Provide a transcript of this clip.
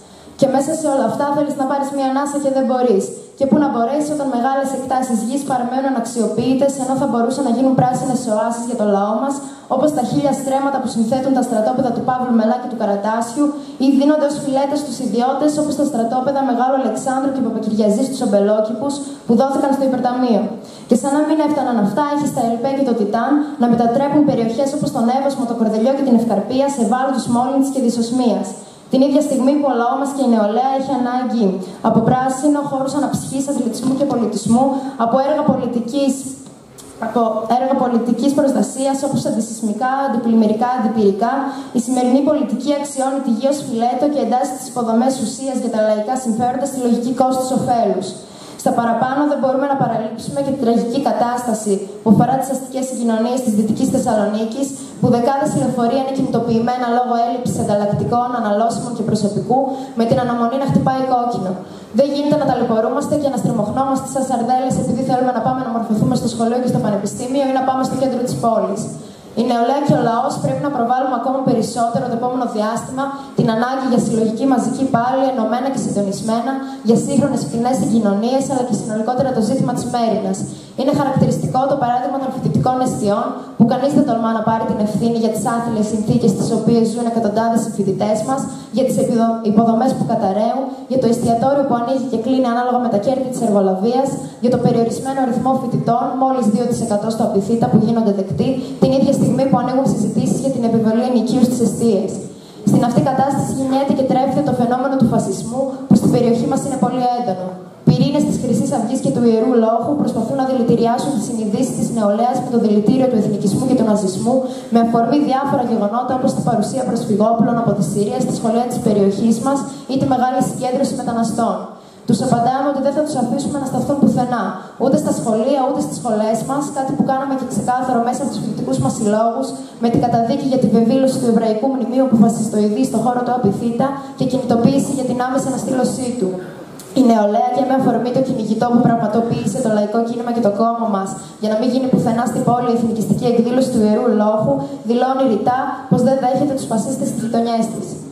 Και μέσα σε όλα αυτά θέλεις να πάρεις μια ανάσα και δεν μπορείς. και που να μπορέσει όταν μεγάλες εκτάσεις γης παραμένουν αξιοποιητές ενώ θα μπορούσαν να γίνουν πράσινες οάσεις για το λαό μας, όπως τα χίλια στρέμματα που συνθέτουν τα στρατόπεδα του Παύλου Μελάκη του Καρατάσιου ή δίνονται ως φιλέτες στου ιδιώτες όπως τα στρατόπεδα Μεγάλου Αλεξάνδρου και Παπακυριαζής στου Ομπελόκηπους που δόθηκαν στο υπερταμείο. Και σαν να μην έφταναν αυτά, έχει στα ΕΛΠΕ και το Τιτάν να μετατρέπουν περιοχές όπως τον Εύωσμο, το Κορδελιό και την Ευκαρπία σε βάλτου μόλυνση και δυσοσμία. Την ίδια στιγμή που ο λαός μας και η νεολαία έχει ανάγκη από πράσινο, χώρους αναψυχής, αθλητισμού και πολιτισμού, από έργα πολιτικής από έργα πολιτικής προστασίας όπως αντισυσμικά, αντιπλημμυρικά, αντιπυρικά, η σημερινή πολιτική αξιώνει τη γη ως φιλέτο και εντάσσει τις υποδομές ουσίας για τα λαϊκά συμφέροντα στη λογική κόστου-οφέλου. Στα παραπάνω δεν μπορούμε να παραλείψουμε και την τραγική κατάσταση που αφορά τις αστικές συγκοινωνίες της Δυτικής Θεσσαλονίκης, που δεκάδες λεωφορεία είναι κινητοποιημένα λόγω έλλειψης ανταλλακτικών, αναλώσιμων και προσωπικού, με την αναμονή να χτυπάει κόκκινο. Δεν γίνεται να ταλαιπωρούμαστε και να στριμωχνόμαστε σαν σαρδέλες επειδή θέλουμε να πάμε να μορφωθούμε στο σχολείο και στο πανεπιστήμιο ή να πάμε στο κέντρο της πόλης. Η νεολαία και ο λαός πρέπει να προβάλλουμε ακόμα περισσότερο το επόμενο διάστημα την ανάγκη για συλλογική μαζική πάλι, ενωμένα και συντονισμένα, για σύγχρονες κοινέ συγκοινωνίες, αλλά και συνολικότερα το ζήτημα της μέρημνας. Είναι χαρακτηριστικό το παράδειγμα των φοιτητικών αιστειών, που κανείς δεν τολμά να πάρει την ευθύνη για τις άθλιες συνθήκες στις οποίες ζουν εκατοντάδες συμφοιτητές μας, για τις υποδομές που καταραίουν, για το εστιατόριο που ανοίγει και κλείνει ανάλογα με τα κέρδη της εργολαβίας, για το περιορισμένο αριθμό φοιτητών, μόλις 2% στο απειθήτα που γίνονται δεκτοί, την ίδια στιγμή που ανοίγουν συζητήσεις για την επιβολή ενοικίου στις αιστείες. Στην αυτή κατάσταση γεννιέται και τρέφεται το φαινόμενο του φασισμού, που στην περιοχή μας είναι πολύ έντονο. Πυρήνες της Χρυσής Αυγής και του Ιερού Λόγου προσπαθούν να δηλητηριάσουν τις συνειδήσεις της νεολαίας με το δηλητήριο του εθνικισμού και του ναζισμού, με αφορμή διάφορα γεγονότα όπως την παρουσία προσφυγόπουλων από τη Συρία στη σχολεία της περιοχής μας ή τη μεγάλη συγκέντρωση μεταναστών. Τους απαντάμε ότι δεν θα τους αφήσουμε να σταθούν πουθενά, ούτε στα σχολεία ούτε στις σχολές μας, κάτι που κάναμε και ξεκάθαρο μέσα από τους φοιτητικούς μας συλλόγους, με την καταδίκη για τη βεβήλωση του Εβραϊκού Μνημείου που φασιστοειδή στο χώρο του Απιθύτα και κινητοποίηση για την άμεση αναστήλωσή του. Η νεολαία και με αφορμή το κυνηγητό που πραγματοποίησε το λαϊκό κίνημα και το κόμμα μας για να μην γίνει πουθενά στην πόλη η εθνικιστική εκδήλωση του ιερού λόγου, δηλώνει ρητά πως δεν δέχεται τους φασίστες στι γειτονιές της.